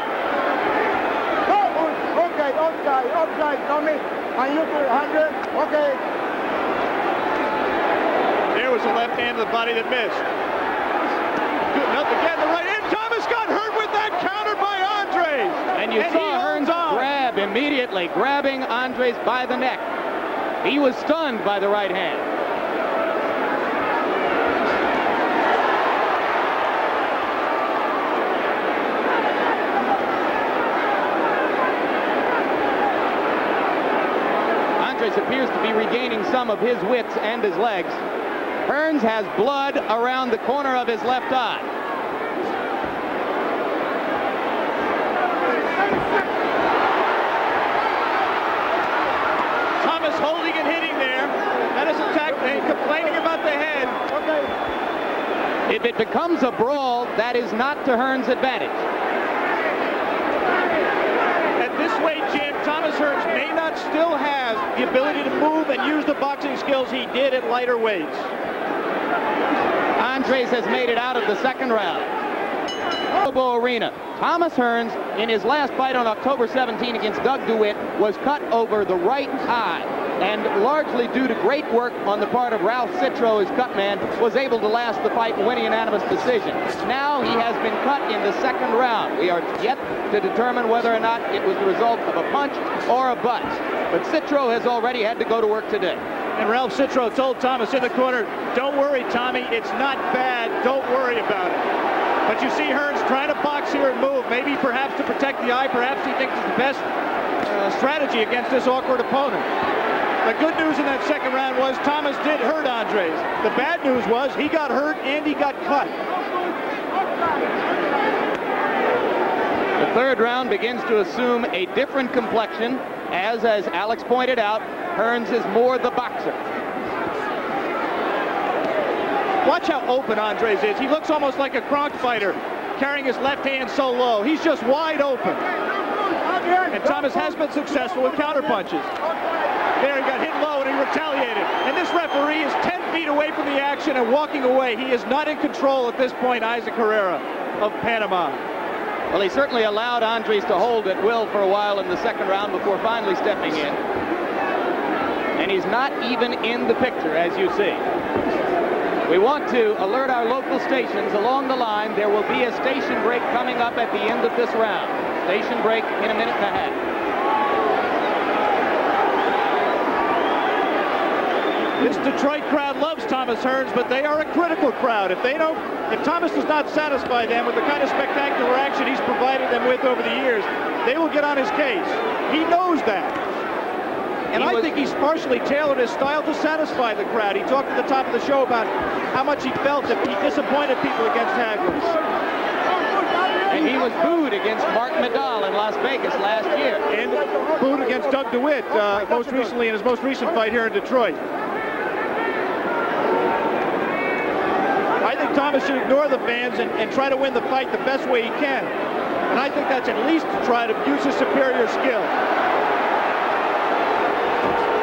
Okay, okay, outside, outside, Tommy. And you put 100, okay. There was a the left hand of the body that missed. Good enough again. the right hand. Thomas got hurt with that counter by Andries. And you and saw Immediately, grabbing Andries by the neck. He was stunned by the right hand. Andries appears to be regaining some of his wits and his legs. Hearns has blood around the corner of his left eye. Thomas holding and hitting there. That is attack and complaining about the head. Okay. If it becomes a brawl, that is not to Hearns' advantage. At this weight, Jim, Thomas Hearns may not still have the ability to move and use the boxing skills he did at lighter weights. Andries has made it out of the second round. Cobo Arena. Thomas Hearns, in his last fight on October 17 against Doug DeWitt, was cut over the right eye. And largely due to great work on the part of Ralph Citro, his cutman, was able to last the fight and win a unanimous decision. Now he has been cut in the second round. We are yet to determine whether or not it was the result of a punch or a butt. But Citro has already had to go to work today. And Ralph Citro told Thomas in the corner, don't worry, Tommy, it's not bad. Don't worry about it. But you see Hearns trying to box here and move, maybe perhaps to protect the eye, perhaps he thinks it's the best uh, strategy against this awkward opponent. The good news in that second round was Thomas did hurt Andries. The bad news was he got hurt and he got cut. The third round begins to assume a different complexion, as, as Alex pointed out, Hearns is more the boxer. Watch how open Andries is. He looks almost like a Kronk fighter, carrying his left hand so low. He's just wide open. And Thomas has been successful with counterpunches. There, he got hit low and he retaliated. And this referee is 10 feet away from the action and walking away. He is not in control at this point, Isaac Herrera of Panama. Well, he certainly allowed Andries to hold at will for a while in the second round before finally stepping in. And he's not even in the picture, as you see. We want to alert our local stations along the line. There will be a station break coming up at the end of this round. Station break in a minute and a half. This Detroit crowd loves Thomas Hearns, but they are a critical crowd. If they don't, if Thomas does not satisfy them with the kind of spectacular action he's provided them with over the years, they will get on his case. He knows that. And He I was- think he's partially tailored his style to satisfy the crowd. He talked at the top of the show about how much he felt that he disappointed people against Hagler. And he was booed against Mark Medal in Las Vegas last year. And booed against Doug DeWitt, uh, most recently in his most recent fight here in Detroit. I think Thomas should ignore the fans and, and try to win the fight the best way he can. And I think that's at least to try to use his superior skill.